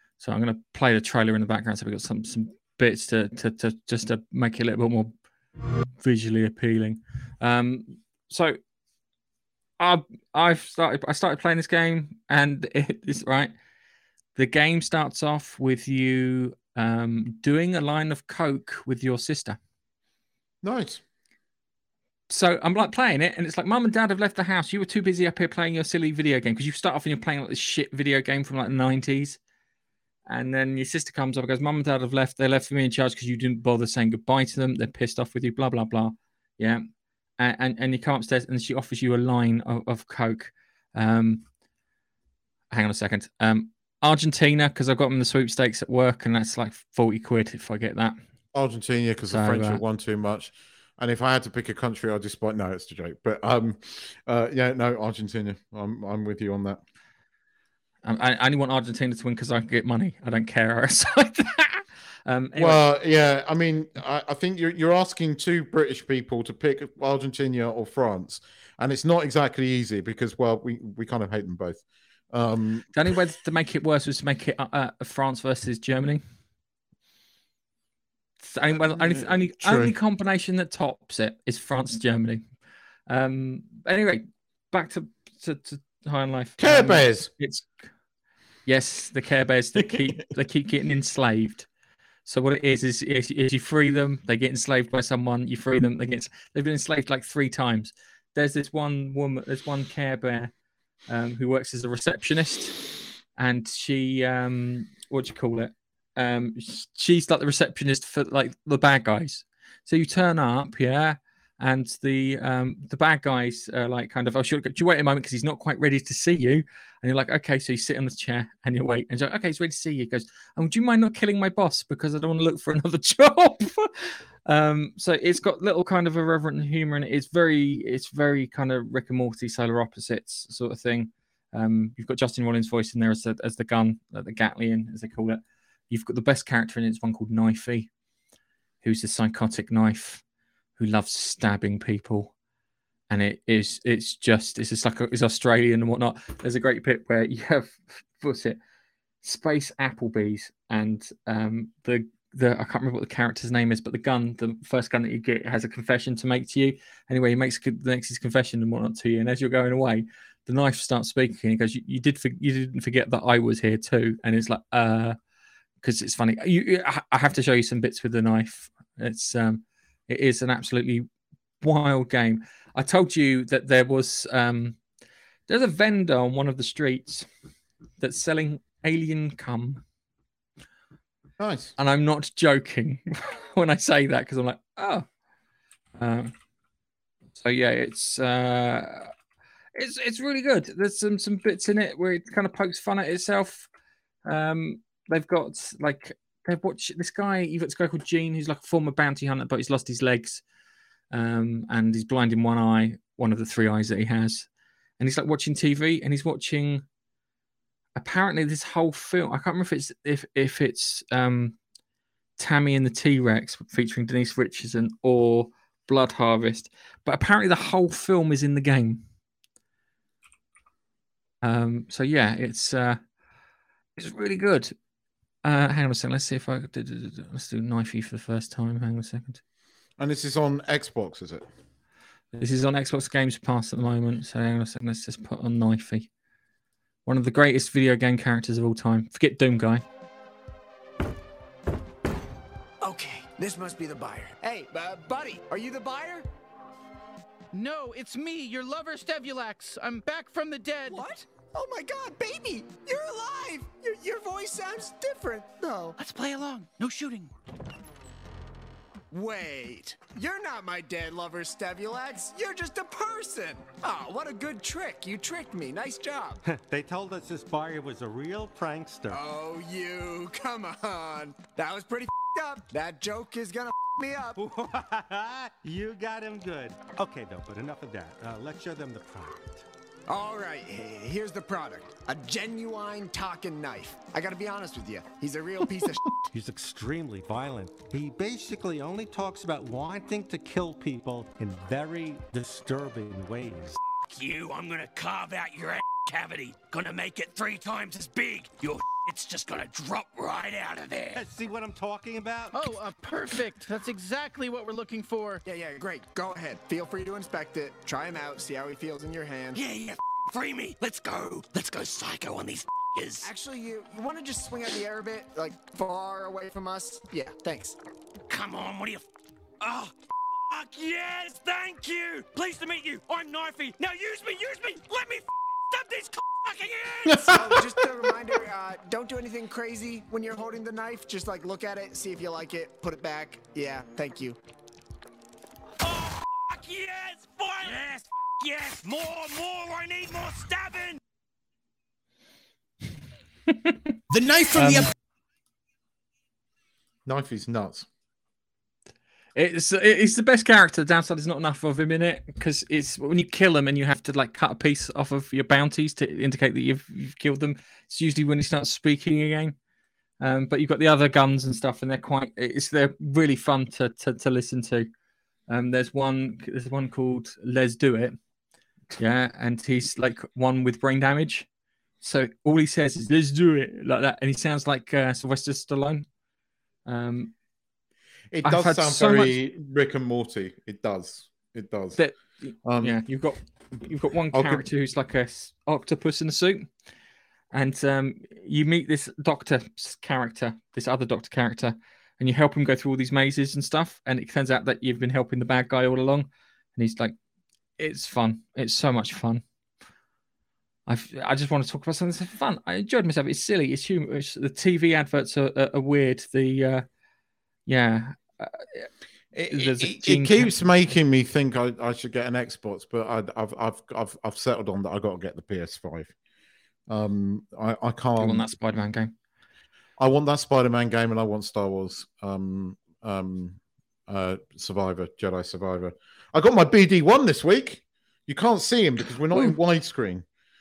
So I'm going to play the trailer in the background so we've got some some bits to to, to just to make it a little bit more visually appealing. Um, so I I've started I started playing this game and it is right. The game starts off with you um, doing a line of coke with your sister. nice. So I'm like playing it, and it's like mum and dad have left the house. You were too busy up here playing your silly video game because you start off and you're playing like this shit video game from like the 90s. And then your sister comes up and goes, Mum and dad have left. They left me in charge because you didn't bother saying goodbye to them. They're pissed off with you, blah, blah, blah. Yeah. And, and, and you come upstairs and she offers you a line of, of Coke. Um, hang on a second. Um, Argentina, because I've got them the sweepstakes at work, and that's like 40 quid if I get that. Argentina because the French uh, have won too much. And if I had to pick a country, I'd just. No, it's a joke. But um, uh, yeah, no, Argentina. I'm I'm with you on that. Um, I, I only want Argentina to win because I can get money. I don't care outside that. Um, anyway, Well, yeah, I mean, I, I think you're you're asking two British people to pick Argentina or France, and it's not exactly easy because well, we we kind of hate them both. Um, the only way to make it worse was to make it uh, uh, France versus Germany. Only, well, only, only, only combination that tops it is France Germany. Um, anyway, back to to, to High on Life. Care Um, Bears. It's yes, the Care Bears that keep they keep getting enslaved. So what it is is, is is you free them, they get enslaved by someone. You free them, they get they've been enslaved like three times. There's this one woman, there's one Care Bear um, who works as a receptionist, and she um, what do you call it? Um, she's like the receptionist for like the bad guys. So you turn up, yeah, and the um the bad guys are like kind of oh should, you wait a moment because he's not quite ready to see you. And you're like okay so you sit on the chair and you wait. And he's like okay he's ready to see you. He goes oh do you mind not killing my boss because i don't want to look for another job? Um so it's got little kind of irreverent humor and it's very it's very kind of rick and morty solar opposites sort of thing. Um you've got Justin Roiland's voice in there as the, as the gun like the gatlian as they call it you've got the best character in it is one called knifey who's a psychotic knife who loves stabbing people and it is it's just it's just like a, it's Australian and whatnot. There's a great bit where you have what's it, Space Applebee's, and um the the I can't remember what the character's name is, but the gun, the first gun that you get, has a confession to make to you. Anyway, he makes makes his confession and whatnot to you, and as you're going away, the knife starts speaking. He goes, "You, you did for, you didn't forget that I was here too," and it's like, uh, because it's funny. You, I have to show you some bits with the knife. It's um, it is an absolutely wild game. I told you that there was um, there's a vendor on one of the streets that's selling alien cum. Nice. And I'm not joking when I say that because I'm like, oh. Um, so yeah, it's uh, it's it's really good. There's some some bits in it where it kind of pokes fun at itself. Um, they've got like they've watched this guy. You've got this guy called Gene, who's like a former bounty hunter, but he's lost his legs um, and he's blind in one eye, one of the three eyes that he has. And he's like watching TV, and he's watching. Apparently, this whole film. I can't remember if it's if if it's um, Tammy and the T Rex featuring Denise Richardson or Blood Harvest, but apparently the whole film is in the game. Um, so yeah, it's uh, it's really good. Uh, hang on a second. Let's see if I let's do knifey for the first time. Hang on a second. And this is on Xbox, is it? This is on Xbox Games Pass at the moment. So hang on a second. Let's just put on knifey. One of the greatest video game characters of all time. Forget Doom Guy. Okay, this must be the buyer. Hey, uh, buddy, are you the buyer? No, it's me, your lover Stevulax. I'm back from the dead. What? Oh my god, baby! You're alive! Your, your voice sounds different, though. Let's play along. No shooting. Wait, you're not my dead lover, Stevulax. You're just a person. Oh, what a good trick. You tricked me. Nice job. they told us this buyer was a real prankster. Oh, you. Come on. That was pretty up. That joke is gonna me up. you got him good. Okay, though, but enough of that. Uh, let's show them the product. All right, here's the product. A genuine talking knife. I gotta be honest with you, he's a real piece of shit. He's extremely violent. He basically only talks about wanting to kill people in very disturbing ways. you, I'm gonna carve out your cavity. Gonna make it three times as big. Your it's just gonna drop right out of there. See what I'm talking about? Oh, uh, perfect. That's exactly what we're looking for. Yeah, yeah, great. Go ahead. Feel free to inspect it. Try him out. See how he feels in your hand. Yeah, yeah. Free me. Let's go. Let's go psycho on these is. Actually, you, you want to just swing out the air a bit? Like, far away from us? Yeah, thanks. Come on, what are you... Oh, fuck, yes, thank you. Pleased to meet you. I'm Knifey. Now use me, use me. Let me stab these fucking heads. so, just a reminder, uh, don't do anything crazy when you're holding the knife. Just, like, look at it, see if you like it, put it back. Yeah, thank you. Oh, fuck, yes, fire. Yes, yes, more, more. I need more stabbing the knife from um, the knife is nuts. It's it's the best character. The Downside is not enough of him in it because it's when you kill him and you have to like cut a piece off of your bounties to indicate that you've you've killed them. It's usually when he starts speaking again. Um, but you've got the other guns and stuff, and they're quite. It's they're really fun to to, to listen to. Um, there's one there's one called Let's Do It, yeah, and he's like one with brain damage, so all he says is "Let's do it" like that, and he sounds like uh, Sylvester Stallone. Um, it does sound so very much... Rick and Morty. It does. It does. That, um, yeah, you've got you've got one character who's like a octopus in a suit, and um, you meet this doctor character, this other doctor character, and you help him go through all these mazes and stuff. And it turns out that you've been helping the bad guy all along, and he's like, "It's fun. It's so much fun." i I just want to talk about something that's fun. I enjoyed myself. It's silly. It's humorous. The TV adverts are, are, are weird. The uh, yeah, uh, it, it, it keeps making me think I, I, should get an Xbox, but I, have I've I've I've settled on that. I got to get the PS5. Um, I I can't. I want that Spider-Man game. I want that Spider-Man game, and I want Star Wars. Um, um, uh, Survivor, Jedi Survivor. I got my BD one this week. You can't see him because we're not in widescreen.